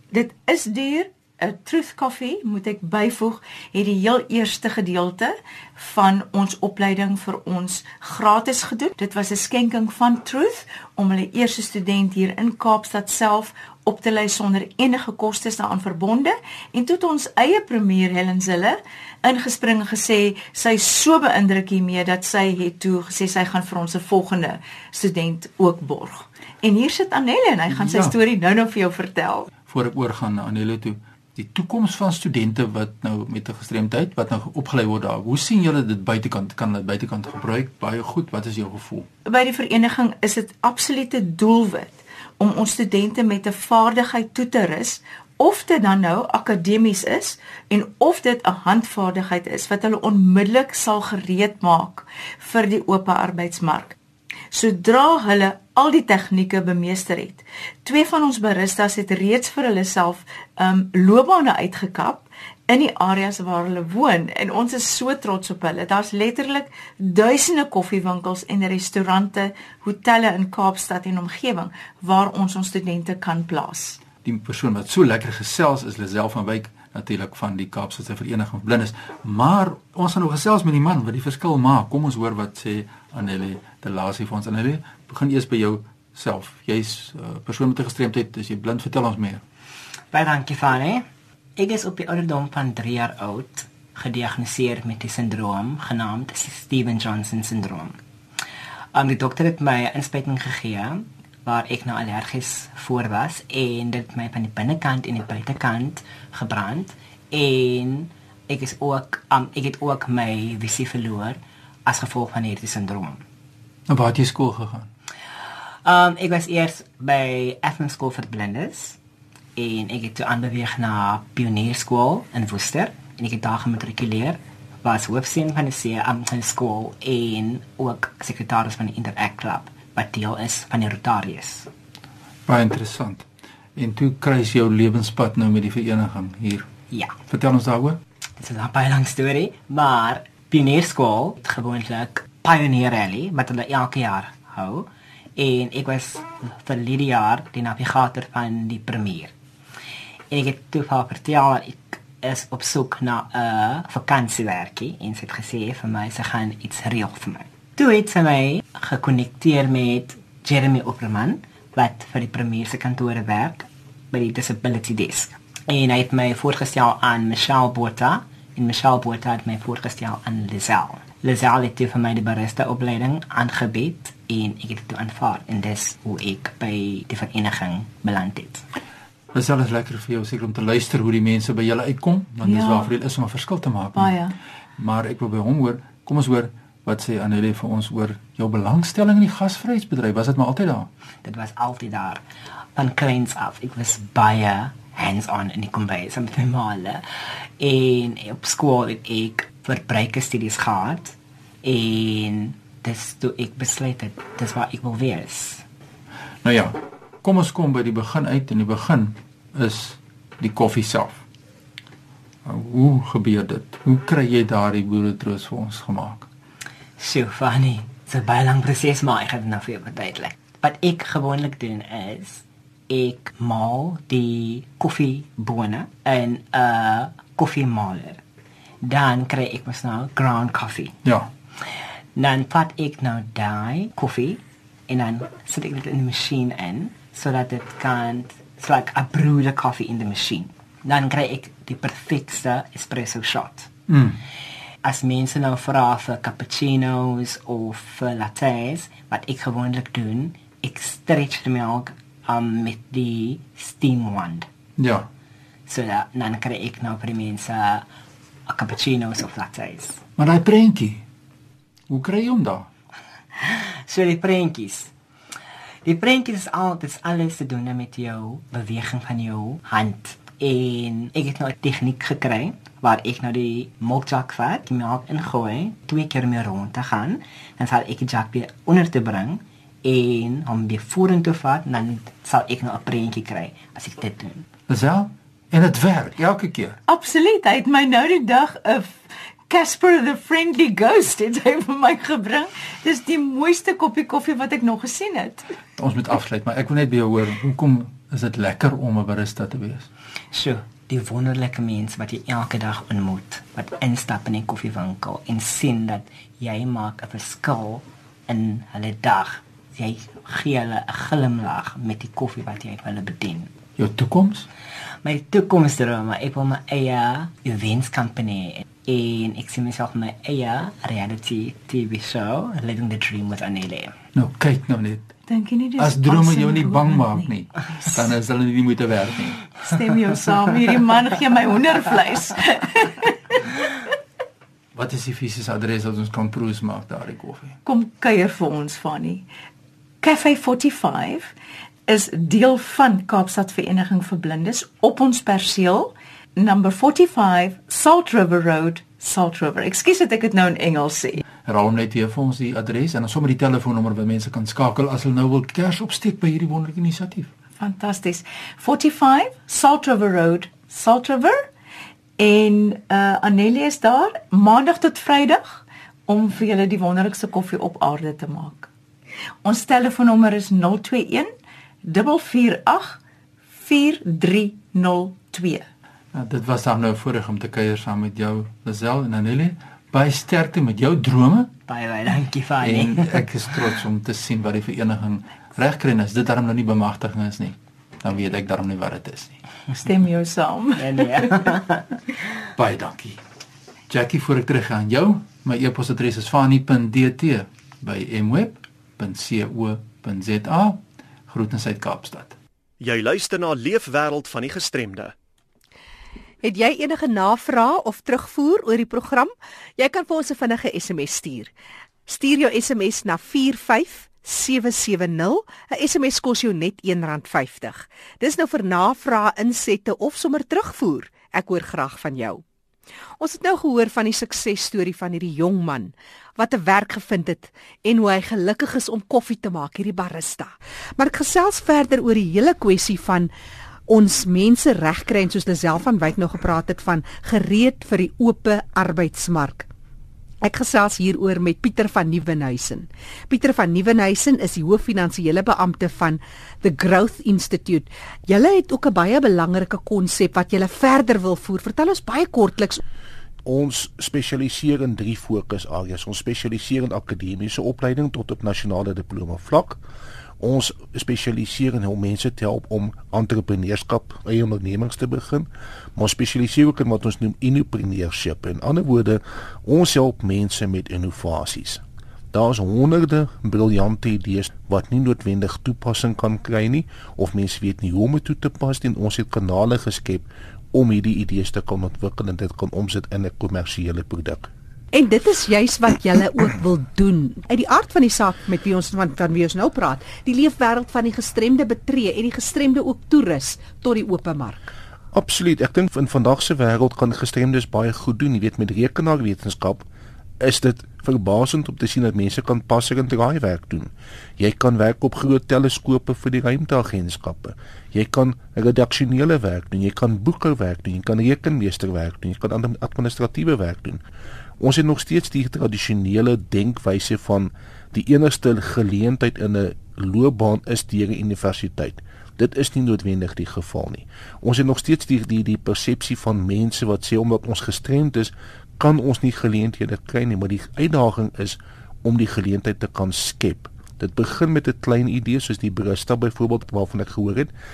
Dit is duur 'n Truth Coffee, moet ek byvoeg, het die heel eerste gedeelte van ons opleiding vir ons gratis gedoen. Dit was 'n skenking van Truth om hulle eerste student hier in Kaapstad self op te lei sonder enige kostes daaraan verbonde en toe het ons eie premier Helen Zille ingespring gesê sy so beïndruk hiermee dat sy het toe gesê sy gaan vir ons 'n volgende student ook borg. En hier sit Anelle en hy gaan sy ja. storie nou-nou vir jou vertel. Voor ek oorgaan na Anelle toe die toekoms van studente wat nou met 'n gestremdheid wat nou opgelei word daar. Hoe sien julle dit buitekant? Kan hulle buitekant gebruik? Baie goed. Wat is jou gevoel? By die vereniging is dit absolute doelwit om ons studente met 'n vaardigheid toe te rus of dit dan nou akademies is en of dit 'n handvaardigheid is wat hulle onmiddellik sal gereed maak vir die oop arbeidsmark sodra hulle al die tegnieke bemeester het. Twee van ons baristas het reeds vir hulle self um loopbane uitgekap in die areas waar hulle woon en ons is so trots op hulle. Daar's letterlik duisende koffiewinkels en restaurante, hotelle in Kaapstad en omgewing waar ons ons studente kan plaas. Die persoon wat so lekker gesels is Lisel van Wyk natuurlik van die Kaapstadse Vereniging van Blindes, maar ons gaan nou gesels met die man wat die verskil maak. Kom ons hoor wat sê Annelie de Lasie vir ons. Annelie, begin eers by jou self. Jy's 'n uh, persoon met 'n gestremdheid, as jy blind vertel ons meer. Baie dankie Fanny. Ek is op die ouderdom van 3 jaar oud gediagnoseer met die sindroom genaamd Steven Johnson syndroom. Um, die dokter het my 'n inspuiting gegee waar ek nou allergies voor was en dit my van die binnekant en die buitekant gebrand en ek is ook um, ek het ook my visie verloor as gevolg van hierdie sindroom. En waar het jy skool gegaan? Um ek was eers by Athens School vir Blindes en ek het toe aanbeweeg na Pionierskool in Woester en ek het daar gematrikuleer was hoofseun van die see am van die skool en ook sekretaris van die Interact Club wat deel is van die Rotarius. Baie interessant. En toe kry jy jou lewenspad nou met die vereniging hier. Ja, Vertel ons daaroor. dit is 'n baie lang storie, maar Pionierskool het gewoonlik Pioneer Rally wat hulle elke jaar hou en ek was vir die jaar die navigator van die premier. En ek het toe vir vertel ek is op soek na 'n vakansiewerkie en sy het gesê vir my sy gaan iets reël vir my. Toe het sy my gekonnekteer met Jeremy Opperman wat vir die premier se kantore werk by die disability desk. En hy het my voorgestel aan Michelle Botha en Michelle Botha het my voorgestel aan Lizelle. Lizelle het vir my die barista opleiding aangebied en ek het dit toe aanvaar en dis hoe ek by die vereniging beland het. Dit is alles lekker vir jou seker om te luister hoe die mense by julle uitkom, want dis Ja. waarvoor dit is om 'n verskil te maak. Baie. Maar ek wil by hom hoor. Kom ons hoor wat sê Annelie vir ons oor jou belangstelling in die gasvryheidsbedryf. Was dit maar altyd daar? Dit was altyd daar van kleins af. Ek was baie hands-on in die kombuis met my maale. En op skool het ek verbruikerstudies gehad en dis toe ek besluit het dis waar ek wil wees. Nou ja, kom ons kom by die begin uit en die begin is die koffie self. Nou, Hoe gebeur dit? Hoe kry jy daardie boeretroos vir ons gemaak? So funny. Dis 'n baie lang proses maar ek dit nou vir jou verduidelik. Wat ek gewoonlik doen is ek maal die koffiebone in 'n koffiemaler. Dan kry ek mos nou ground coffee. Ja. Dan pat ek nou daai koffie en dan sit ek dit in die masjien in sodat dit kan it's like a brew the coffee in the machine. Dan kry ek die perfekte espresso shot. Mm. As mense nou vra vir cappuccinos of vir lattes, wat ek gewoonlik doen, ek stretch die melk um, met die steam wand. Ja. So dat dan kry ek nou vir die mense uh, cappuccinos of lattes. Maar daai prentjie. Hoe kry jy hom daar? So die prentjies. Die prentjies is al dit alles te doen met jou beweging van jou hand. En ek het nou 'n tegniek gekry waar ek nou die melkjak vat, die melk ingooi, twee keer mee rond te gaan, dan sal ek die jak weer onder te bring en hom weer vorentoe vat dan sal ek nou 'n prentjie kry as ek dit doen. Lisel? En dit werk elke keer. Absoluut. Hy het my nou die dag 'n Casper the Friendly Ghost het hy vir my gebring. Dis die mooiste koppie koffie wat ek nog gesien het. Ons moet afsluit, maar ek wil net by jou hoor, hoekom is dit lekker om 'n barista te wees? So, die wonderlike mense wat jy elke dag ontmoet, wat instap in 'n koffiewinkel en sien dat jy maak 'n verskil in hulle dag. Jy gee hulle 'n glimlag met die koffie wat jy vir hulle bedien. Jou toekoms? My toekomsdrome, ek wil my eie events company en ek sien myself my eie reality TV show, Living the Dream with Anele. Nou kyk nou net. Dink jy nie dis As drome jou awesome nie bang maak nie, dan is hulle nie moeite werd nie. Stem jou saam. Hierdie man gee my hoendervleis. Wat is die fisiese adres wat ons kan proes maak daardie koffie? Kom kuier vir ons Fanny. Cafe 45 is deel van Kaapstad Vereniging vir Blindes op ons perseel number 45 Salt River Road, Salt River. Ekskuus dat ek dit nou in Engels sê. Herhaal hom net weer vir ons die adres en dan sommer die telefoonnommer waar mense kan skakel as hulle nou wil kers opsteek by hierdie wonderlike inisiatief. Fantasties. 45 Salt River Road, Salt River En uh Annelie is daar maandag tot Vrydag om vir julle die wonderlikste koffie op aarde te maak. Ons telefoonnommer is 021 448 4302. Nou, dit was dan nou voorreg om te kuier saam met jou, Lazel en Annelie. Baie sterkte met jou drome. Baie baie dankie Fanny. En ek is trots om te sien wat die vereniging regkry as dit daarom nou nie bemagtiging is nie. Dan weet ek daarom nie wat dit is nie. Stem jou saam. En ja. Baie dankie. Jackie, voor ek teruggaan jou, my e-posadres is fani.dt by mweb.co.za. Groete uit Kaapstad. Jy luister na Leefwêreld van die Gestremde. Het jy enige navrae of terugvoer oor die program? Jy kan vir ons 'n vinnige SMS stuur. Stuur jou SMS na 45770. 'n SMS kos jou net R1.50. Dis nou vir navrae, insette of sommer terugvoer. Ek hoor graag van jou. Ons het nou gehoor van die suksesstorie van hierdie jong man wat 'n werk gevind het en hoe hy gelukkig is om koffie te maak, hierdie barista. Maar ek gesels verder oor die hele kwessie van ons mense regkry en soos Lisel van Wyk nou gepraat het van gereed vir die oop arbeidsmark. Ek gesels hieroor met Pieter van Nieuwenhuizen. Pieter van Nieuwenhuizen is die hooffinansiële beampte van The Growth Institute. Julle het ook 'n baie belangrike konsep wat julle verder wil voer. Vertel ons baie kortliks. Ons spesialiseer in drie fokusareas. Ons spesialiseer in akademiese opleiding tot op nasionale diploma vlak ons spesialiseer in hoe mense te help om entrepreneurskap, eie ondernemings te begin, maar spesialiseer ook in wat ons noem innopreneurship. In ander woorde, ons help mense met innovasies. Daar's honderde briljante idees wat nie noodwendig toepassing kan kry nie of mense weet nie hoe om dit toe te pas nie. Ons het kanale geskep om hierdie idees te kan ontwikkel en dit kan omsit in 'n kommersiële produk. En dit is juis wat julle ook wil doen. Uit die aard van die saak met wie ons van van wie ons nou praat, die leefwêreld van die gestremde betree en die gestremde ook toerus tot die oop mark. Absoluut. Ek dink in vandag se wêreld kan gestremdes baie goed doen. Jy weet met rekenaarwetenskap is dit verbasend om te sien dat mense kan passer en draai werk doen. Jy kan werk op groot teleskope vir die ruimteagentskappe. Jy kan redaksionele werk doen, jy kan boekhouwerk doen, jy kan rekenmeester werk doen, jy kan administratiewe werk doen. Ons het nog steeds die tradisionele denkwyse van die enigste geleentheid in 'n loopbaan is deur 'n universiteit. Dit is nie noodwendig die geval nie. Ons het nog steeds die die die persepsie van mense wat sê omdat ons gestremd is, kan ons nie geleenthede kry nie, maar die uitdaging is om die geleentheid te kan skep. Dit begin met 'n klein idee soos die barista byvoorbeeld waarvan ek gehoor het.